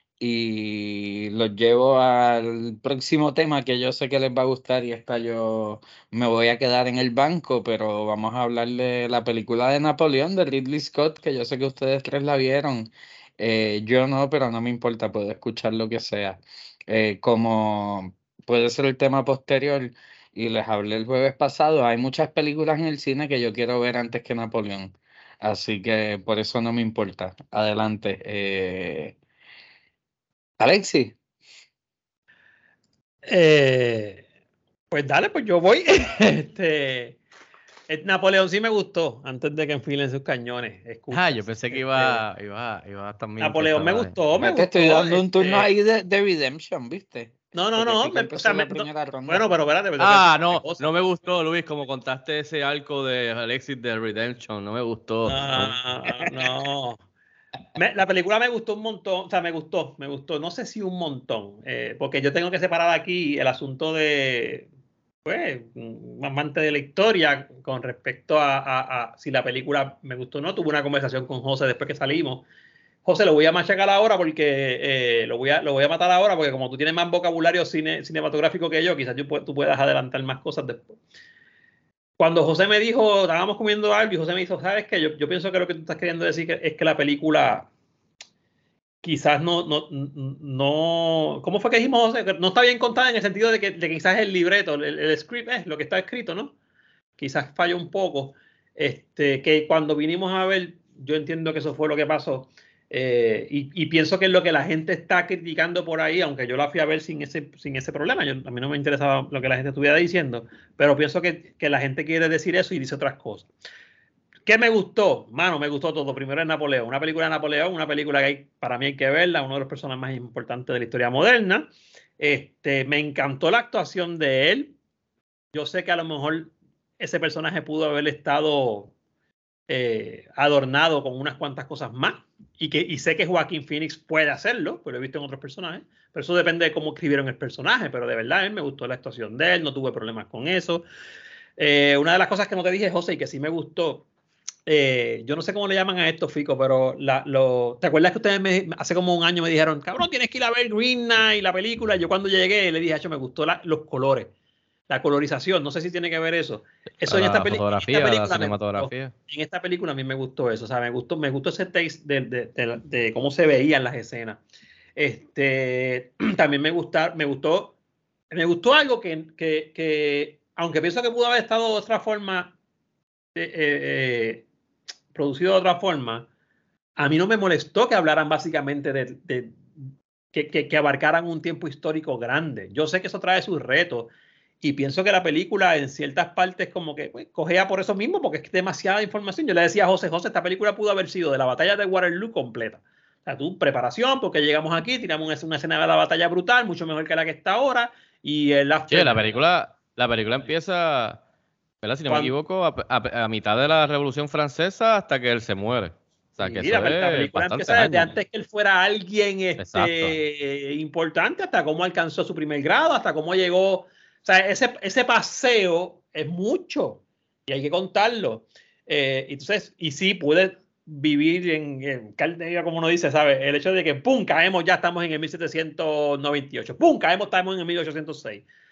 y los llevo al próximo tema que yo sé que les va a gustar y esta yo me voy a quedar en el banco, pero vamos a hablar de la película de Napoleón de Ridley Scott, que yo sé que ustedes tres la vieron. Eh, yo no, pero no me importa, puedo escuchar lo que sea. Eh, como puede ser el tema posterior, y les hablé el jueves pasado, hay muchas películas en el cine que yo quiero ver antes que Napoleón. Así que por eso no me importa. Adelante. Eh, Alexi. Eh, pues dale, pues yo voy. este, Napoleón sí me gustó antes de que enfilen sus cañones. ah, yo pensé que iba, este, iba, iba también. Napoleón me gustó, me Te estoy dando un turno este ahí de, de Redemption, ¿viste? No, no, no. Me, o sea, me, no bueno, pero espérate. Ah, no, no me gustó, Luis, como contaste ese arco de Alexis de Redemption. No me gustó. Ah, no la película me gustó un montón, o sea, me gustó, me gustó, no sé si un montón, eh, porque yo tengo que separar aquí el asunto de, pues, un amante de la historia con respecto a, si la película me gustó o no. Tuve una conversación con José después que salimos. José, lo voy a machacar ahora porque eh, lo, voy a, lo voy a matar ahora porque como tú tienes más vocabulario cinematográfico que yo, quizás tú puedas adelantar más cosas después cuando José me dijo, estábamos comiendo algo y José me dijo, ¿sabes qué? Yo, yo pienso que lo que tú estás queriendo decir es que la película quizás no, no, no, ¿cómo fue que dijimos, José? No está bien contada en el sentido de que, de quizás el libreto, el, script es lo que está escrito, ¿no? Quizás falló un poco. Este, que cuando vinimos a ver, yo entiendo que eso fue lo que pasó. Eh, y, pienso que es lo que la gente está criticando por ahí, aunque yo la fui a ver sin ese, sin ese problema. Yo, a mí no me interesaba lo que la gente estuviera diciendo, pero pienso que, que, la gente quiere decir eso y dice otras cosas. ¿Qué me gustó? Mano, me gustó todo. Primero es Napoleón. Una película de Napoleón, una película que para mí hay que verla, uno de los personajes más importantes de la historia moderna. Este, me encantó la actuación de él. Yo sé que a lo mejor ese personaje pudo haber estado eh, adornado con unas cuantas cosas más. Y, que, y sé que Joaquín Phoenix puede hacerlo, pero lo he visto en otros personajes. Pero eso depende de cómo escribieron el personaje. Pero de verdad, él me gustó la actuación de él, no tuve problemas con eso. Eh, una de las cosas que no te dije, José, y que sí me gustó, eh, yo no sé cómo le llaman a esto, Fico, pero la, lo, ¿te acuerdas que ustedes me, hace como un año me dijeron, cabrón, tienes que ir a ver Green Knight, la película? Yo cuando llegué le dije, hecho, me gustó los colores la colorización, no sé si tiene que ver eso. Eso en esta, película, en esta película a mí me gustó eso, o sea, me gustó, me gustó ese taste de, cómo se veían las escenas. Este, también me gusta, me gustó, me gustó algo que, que, que aunque pienso que pudo haber estado de otra forma, eh, eh, producido de otra forma, a mí no me molestó que hablaran básicamente de, de que, que, que, abarcaran un tiempo histórico grande. Yo sé que eso trae sus retos y pienso que la película en ciertas partes como que pues, cogea por eso mismo porque es demasiada información. Yo le decía a José, José, esta película pudo haber sido de la batalla de Waterloo completa. O sea, tú, preparación, porque llegamos aquí, tiramos una escena de la batalla brutal, mucho mejor que la que está ahora. Y el after... Sí, la película, la película empieza, ¿verdad? si no me equivoco, a, a, a, mitad de la Revolución Francesa hasta que él se muere. O sea, que la, película empieza desde antes que él fuera alguien este, importante, hasta cómo alcanzó su primer grado, hasta cómo llegó. O sea, ese, ese paseo es mucho y hay que contarlo. Eh, entonces, y sí, pude vivir en, en, como uno dice, ¿sabes? El hecho de que, ¡pum!, caemos, ya estamos en el 1798, ¡pum!, caemos, estamos en el 1806.